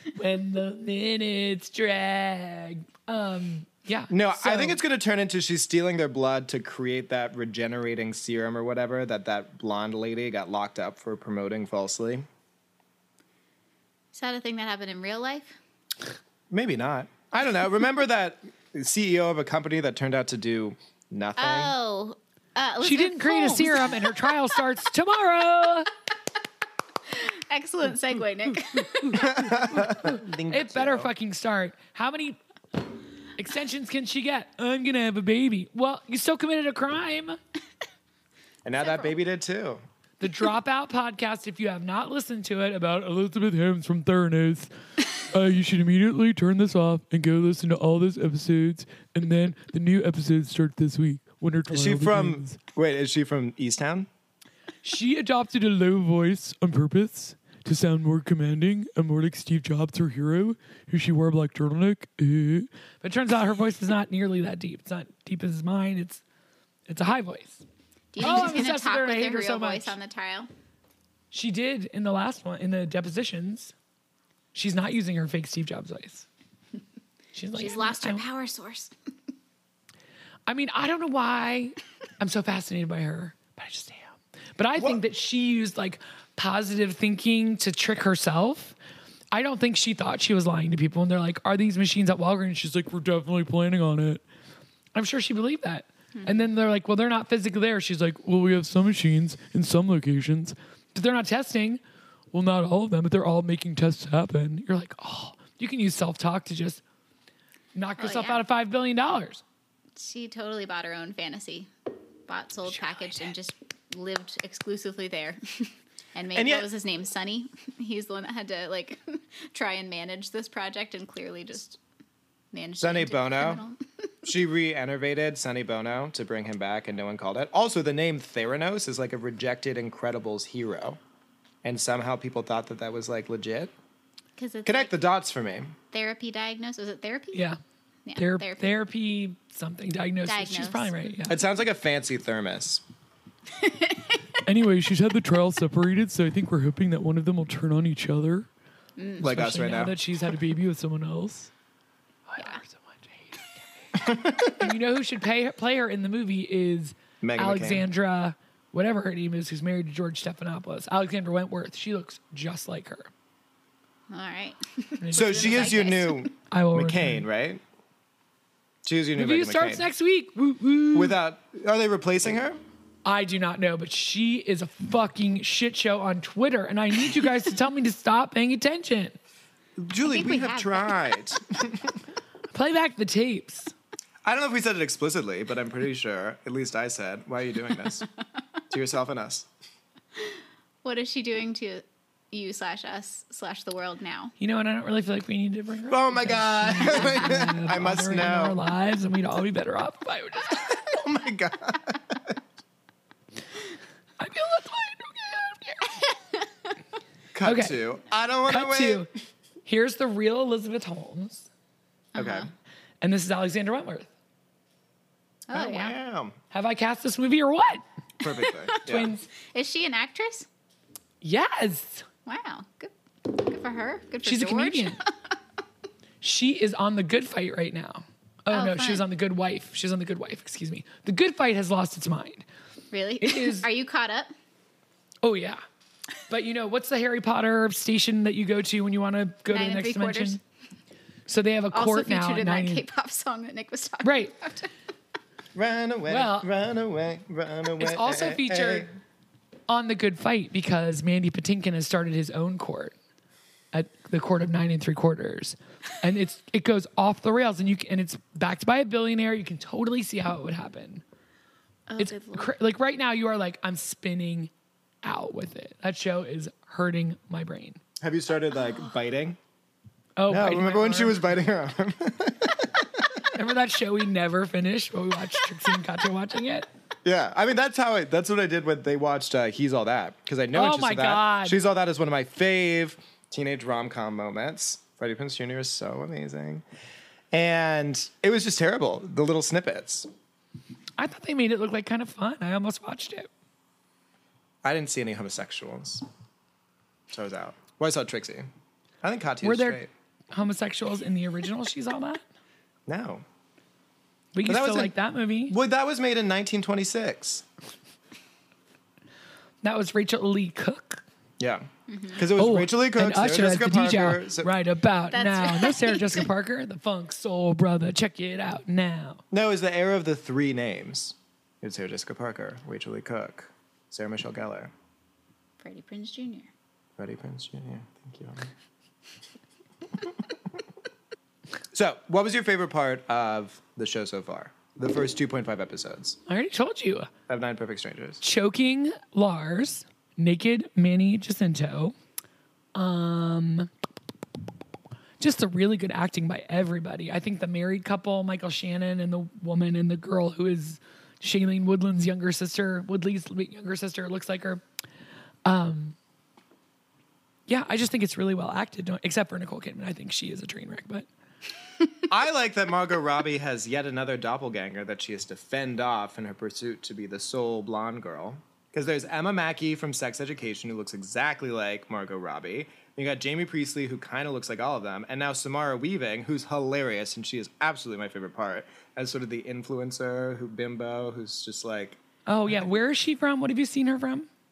When the minutes drag, um, yeah. No, I so- think it's going to turn into she's stealing their blood to create that regenerating serum or whatever that that blonde lady got locked up for promoting falsely. Is that a thing that happened in real life? Maybe not. I don't know. Remember that CEO of a company that turned out to do nothing? Oh. Uh, She Elizabeth didn't create a Holmes. serum, and her trial starts tomorrow. Excellent segue, Nick. Hmm. It better fucking start. How many extensions can she get? I'm gonna have a baby. Well, you still committed a crime. and now that baby did too. The Dropout podcast, if you have not listened to it, about Elizabeth Holmes from Theranos, uh, you should immediately turn this off and go listen to all those episodes. And then the new episodes start this week. When her Is she trial from? begins. Wait, is she from Easttown? She adopted a low voice on purpose to sound more commanding and more like Steve Jobs, her hero, who she wore a black turtleneck. Eh. But it turns out her voice is not nearly that deep. It's not deep as mine. It's it's a high voice. Do you think Oh, I'm she's going obsessed to talk with her and with I hate her her real so voice much. on the trial? She did in the last one in the depositions. She's not using her fake Steve Jobs voice. She's like, She's lost her I- power source. I mean, I don't know why I'm so fascinated by her, but I just am. But I think that she used like positive thinking to trick herself. I don't think she thought she was lying to people. And they're like, Are these machines at Walgreens? She's like, We're definitely planning on it. I'm sure she believed that. And then they're like, Well, they're not physically there. She's like, Well, we have some machines in some locations, but they're not testing. Well, not all of them, but they're all making tests happen. You're like, Oh, you can use self talk to just knock yourself yeah. out of $5 billion. She totally bought her own fantasy. Bought, sold, really packaged, did. and just lived exclusively there. and made, And yet- what was his name? Sonny? He's the one that had to, like, try and manage this project and clearly just managed Sonny it into a Bono? criminal. She re-enervated Sonny Bono to bring him back, and no one called it. Also, the name Theranos is like a rejected Incredibles hero, and somehow people thought that that was like legit. 'Cause it's Connect the like dots for me. therapy diagnosed. Was it therapy? Yeah. Yeah, Thera- therapy. therapy. something diagnosis. She's Diagnose. probably right. Yeah. It sounds like a fancy thermos. anyway, she's had the trial separated, so I think we're hoping that one of them will turn on each other. like us right Hmm. now, now. that she's had a baby with someone else. Oh, I love her so much. I hate her. and you know who should pay, play her in the movie is Megan McCain. Alexandra, whatever her name is, who's married to George Stephanopoulos. Alexandra Wentworth. She looks just like her. All right. so she is your new I will. McCain, right? She is your new Review Megan starts McCain. next week. Woo, woo. Without, are they replacing her? I do not know, but she is a fucking shit show on Twitter, and I need you guys to tell me to stop paying attention. Julie, think we, we have have. tried. Play back the tapes. I don't know if we said it explicitly, but I'm pretty sure. At least I said, "Why are you doing this to yourself and us?" What is she doing to you slash us slash the world now? You know, and I don't really feel like we need to bring her. up Oh my god! I must Her in Our know. lives, and we'd all be better off if I would just. Oh my god! I feel that's why I Cut Okay. to. I don't want to don't wait. get out of here. Cut to. Here's the real Elizabeth Holmes, Uh-huh. Okay. and this is Alexander Wentworth. Oh, Oh, yeah. Wow. Have I cast this movie or what? Perfectly. Yeah. Twins. Is she an actress? Yes. Wow. Good. Good for her. Good for She's George. a comedian. she is on the Good Fight right now. Oh, Oh, no, she fun. was on the Good Wife. She was on the Good Wife. Excuse me. The Good Fight has lost its mind. Really? is- Are you caught up? Oh yeah. But you know what's the Harry Potter station that you go to when you want to go to Nine and the next three quarters. dimension? So they have a Also court now. featured At in that nine and- K-pop song that Nick was talking. right. Run away! Well, run away! Run away! It's also featured on the Good Fight because Mandy Patinkin has started his own court at the court of nine and three quarters, and it's it goes off the rails and you can, and it's backed by a billionaire. You can totally see how it would happen. Oh, it's good lord. cra- like right now you are like I'm spinning out with it. That show is hurting my brain. Have you started like biting? Oh, No, biting my remember when she arm. was biting her arm? Remember that show we never finished when we watched Trixie and Katya watching it? Yeah, I mean that's how I. That's what I did when they watched uh, "He's All That" because I had no Oh interest my in that. God. "She's All That" is one of my fave teenage rom com moments. Freddie Prinze Jr. is so amazing, and it was just terrible. The little snippets. I thought they made it look like kind of fun. I almost watched it. I didn't see any homosexuals. So I was out. Well, I saw Trixie. I think Katya Were is there straight. homosexuals in the original? She's all that. No. But you But that still was in- like that movie? Well, that was made in 1926. That was Rachel Lee Cook. Yeah. Because it was Rachel Lee Cook, and Sarah Mm-hmm. Oh, Usher as the Jessica Parker. DJ Sa- right about That's now. right. No Sarah Jessica Parker, the Funk Soul Brother. Check it out now. No, it was the era of the three names. It was Sarah Jessica Parker, Rachel Lee Cook, Sarah Michelle Gellar, Freddie Prince Jr. Freddie Prince Jr. Thank you. so, what was your favorite part of the show so far? The first 2.5 episodes I already told you. of Nine Perfect Strangers. Choking Lars, naked Manny Jacinto. Um, just a really good acting by everybody. I think the married couple, Michael Shannon and the woman and the girl who is Shailene Woodland's younger sister, Woodley's younger sister, it looks like her. Um, yeah, I just think it's really well acted, don't- except for Nicole Kidman. I think she is a train wreck, but I like that Margot Robbie has yet another doppelganger that she has to fend off in her pursuit to be the sole blonde girl. Because there's Emma Mackey from Sex Education who looks exactly like Margot Robbie. You got Jamie Priestley who kind of looks like all of them, and now Samara Weaving who's hilarious and she is absolutely my favorite part as sort of the influencer who bimbo who's just like oh yeah, where is she from? What have you seen her from?